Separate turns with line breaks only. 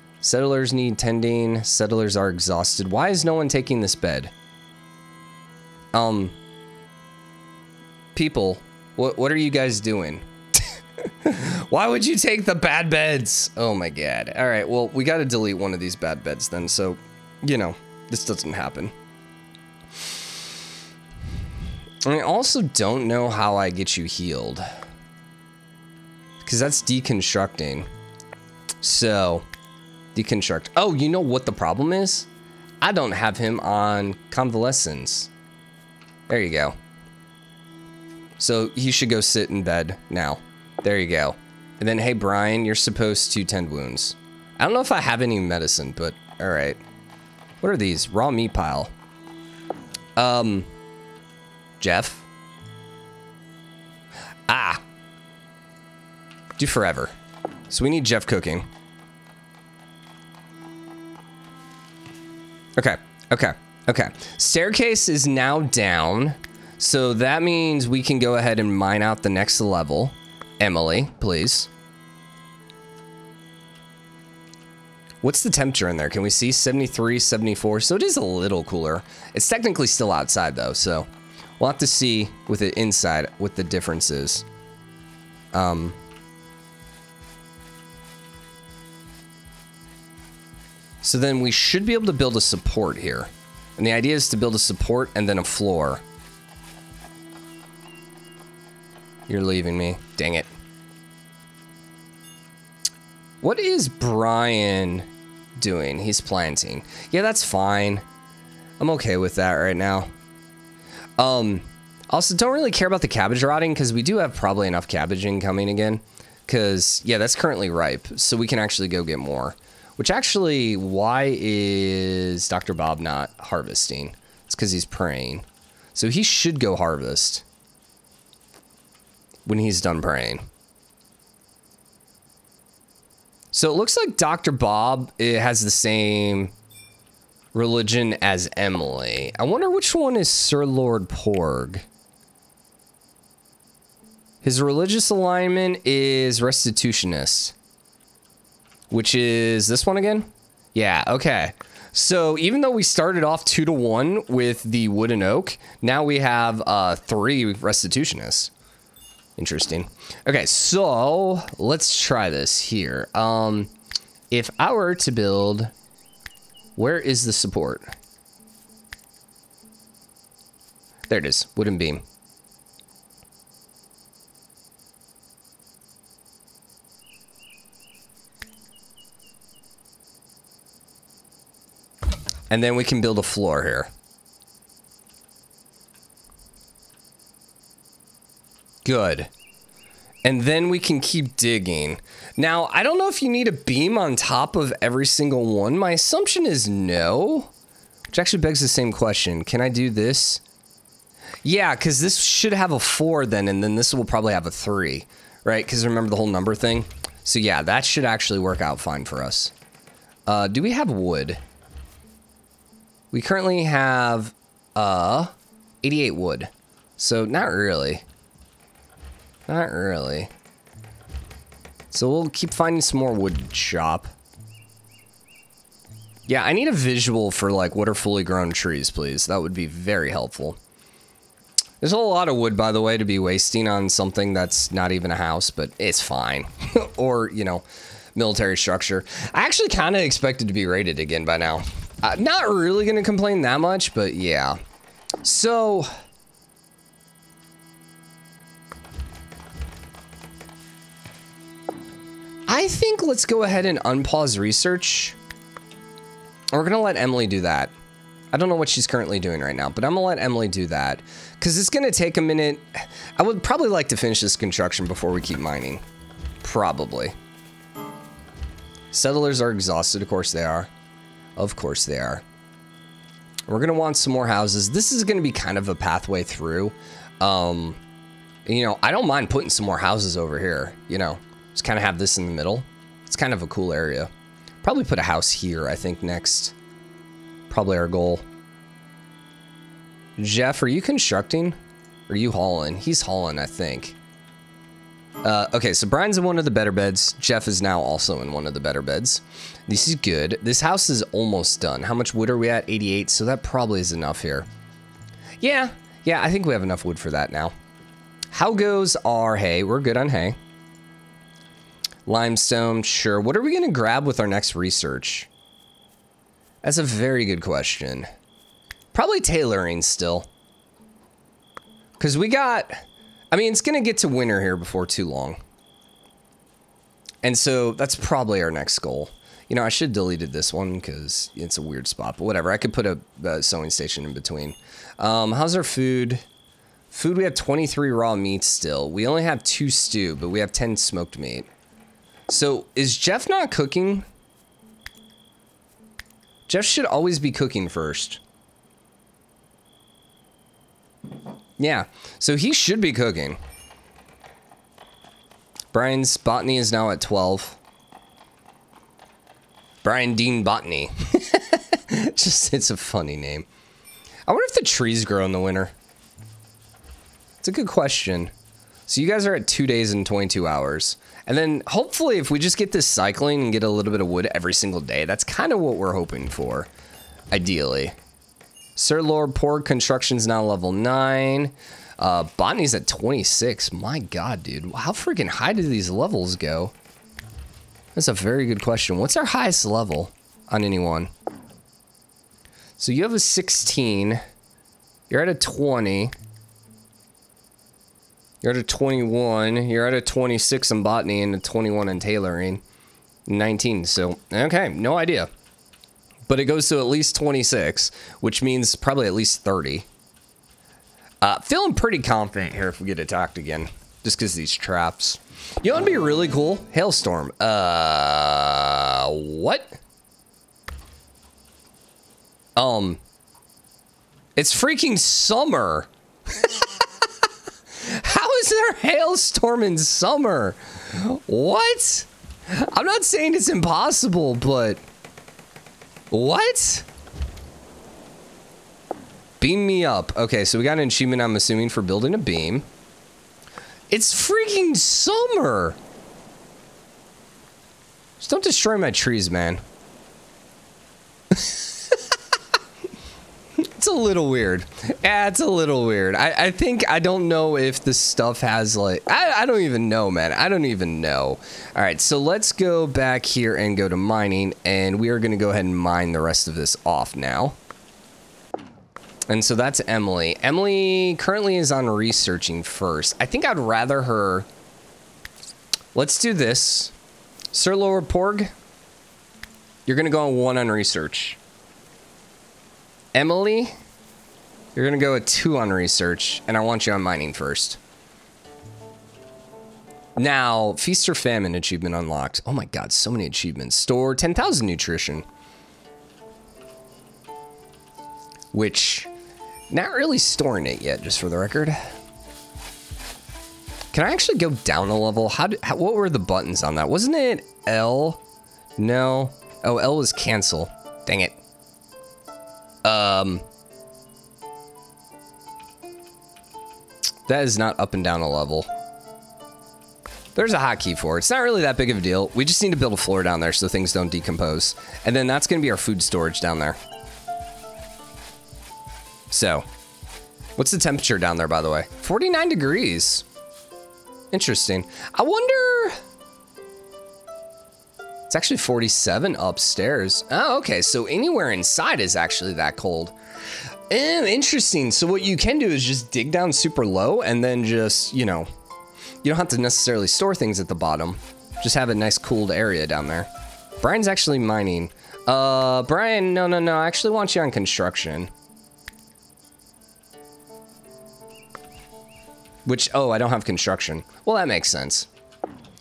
Settlers need tending. Settlers are exhausted. Why is no one taking this bed? Um, people, what, what are you guys doing? Why would you take the bad beds? Oh my god. All right, well, we got to delete one of these bad beds then. So you know, this doesn't happen. I also don't know how I get you healed. Because that's deconstructing. So, deconstruct. Oh, you know what the problem is? I don't have him on convalescence. There you go. So he should go sit in bed now. There you go. And then, hey, Brian, you're supposed to tend wounds. I don't know if I have any medicine, but all right. What are these? Raw meat pile. Um, Jeff? Ah. Do forever. So we need Jeff cooking. Okay, okay, okay. Staircase is now down. So that means we can go ahead and mine out the next level. Emily, please. What's the temperature in there? Can we see 73, 74? So it is a little cooler. It's technically still outside though, so we'll have to see with it inside what the difference is. Um, so then we should be able to build a support here. And the idea is to build a support and then a floor. You're leaving me. Dang it. What is Brian doing? He's planting. Yeah, that's fine. I'm okay with that right now. Um, also, don't really care about the cabbage rotting because we do have probably enough cabbage incoming again. Because, yeah, that's currently ripe. So we can actually go get more. Which actually, why is Dr. Bob not harvesting? It's because he's praying. So he should go harvest when he's done praying. So it looks like Dr. Bob eh, has the same religion as Emily. I wonder which one is Sir Lord Porg. His religious alignment is restitutionist, which is this one again? Yeah, okay. So even though we started off two to one with the wood and oak, now we have uh, three restitutionists. Interesting. Okay, so let's try this here. Um, if I were to build, where is the support? There it is, wooden beam. And then we can build a floor here. Good. And then we can keep digging. Now, I don't know if you need a beam on top of every single one. My assumption is no. Which actually begs the same question. Can I do this? Yeah, because this should have a 4 then, and then this will probably have a 3. Right? Because remember the whole number thing? So yeah, that should actually work out fine for us. Uh, do we have wood? We currently have uh, 88 wood. So not really. Not really. So we'll keep finding some more wood to chop. Yeah, I need a visual for like what are fully grown trees, please. That would be very helpful. There's a lot of wood, by the way, to be wasting on something that's not even a house, but it's fine. or, you know, military structure. I actually kind of expected to be raided again by now. Uh, not really going to complain that much, but yeah. So, I think let's go ahead and unpause research. We're going to let Emily do that. I don't know what she's currently doing right now, but I'm going to let Emily do that. Because it's going to take a minute. I would probably like to finish this construction before we keep mining. Probably. Settlers are exhausted. Of course they are. Of course they are. We're going to want some more houses. This is going to be kind of a pathway through. Um, you know, I don't mind putting some more houses over here, you know. Just kind of have this in the middle. It's kind of a cool area. Probably put a house here, I think, next. Probably our goal. Jeff, are you constructing? Or are you hauling? He's hauling, I think. Uh, okay, so Brian's in one of the better beds. Jeff is now also in one of the better beds. This is good. This house is almost done. How much wood are we at? 88, so that probably is enough here. Yeah, yeah, I think we have enough wood for that now. How goes our hay? We're good on hay. Limestone, sure. What are we going to grab with our next research? That's a very good question. Probably tailoring still. Because we got... I mean, it's going to get to winter here before too long. And so that's probably our next goal. You know, I should have deleted this one because it's a weird spot. But whatever, I could put a, a sewing station in between. Um, how's our food? Food, we have 23 raw meat still. We only have two stew, but we have 10 smoked meat. So is Jeff not cooking? Jeff should always be cooking first. Yeah, so he should be cooking. Brian's botany is now at 12. Brian Dean Botany. Just, it's a funny name. I wonder if the trees grow in the winter. It's a good question. So you guys are at two days and 22 hours. And then hopefully if we just get this cycling and get a little bit of wood every single day, that's kind of what we're hoping for, ideally. Sir Lord Porg Construction's now level 9. Uh, Botany's at 26. My god, dude. How freaking high do these levels go? That's a very good question. What's our highest level on anyone? So you have a 16. You're at a 20. You're at a 21. You're at a 26 in botany and a 21 in tailoring. 19. So, okay, no idea. But it goes to at least 26, which means probably at least 30. Uh, feeling pretty confident here if we get attacked again. Just because these traps. You would be really cool? Hailstorm. Uh, what? Um, it's freaking summer. How is there hailstorm in summer? What? I'm not saying it's impossible, but what? Beam me up. Okay, so we got an achievement, I'm assuming, for building a beam. It's freaking summer. Just don't destroy my trees, man. it's a little weird. Yeah, it's a little weird. I, I think, I don't know if this stuff has like, I, I don't even know, man. I don't even know. All right, so let's go back here and go to mining, and we are going to go ahead and mine the rest of this off now. And so that's Emily. Emily currently is on researching first. I think I'd rather her... Let's do this. Sir Lord Porg, you're going to go on one on research. Emily, you're going to go a two on research, and I want you on mining first. Now, Feast or Famine achievement unlocked. Oh my god, so many achievements. Store 10,000 nutrition. Which, not really storing it yet, just for the record. Can I actually go down a level? How, how What were the buttons on that? Wasn't it L? No. Oh, L was cancel. Dang it. Um, that is not up and down a level. There's a hotkey for it. It's not really that big of a deal. We just need to build a floor down there so things don't decompose. And then that's going to be our food storage down there. So, what's the temperature down there, by the way? 49 degrees. Interesting. I wonder... It's actually 47 upstairs. Oh, okay. So anywhere inside is actually that cold. Eh, interesting. So what you can do is just dig down super low and then just, you know, you don't have to necessarily store things at the bottom. Just have a nice cooled area down there. Brian's actually mining. Uh, Brian, no, no, no. I actually want you on construction. Which, oh, I don't have construction. Well, that makes sense.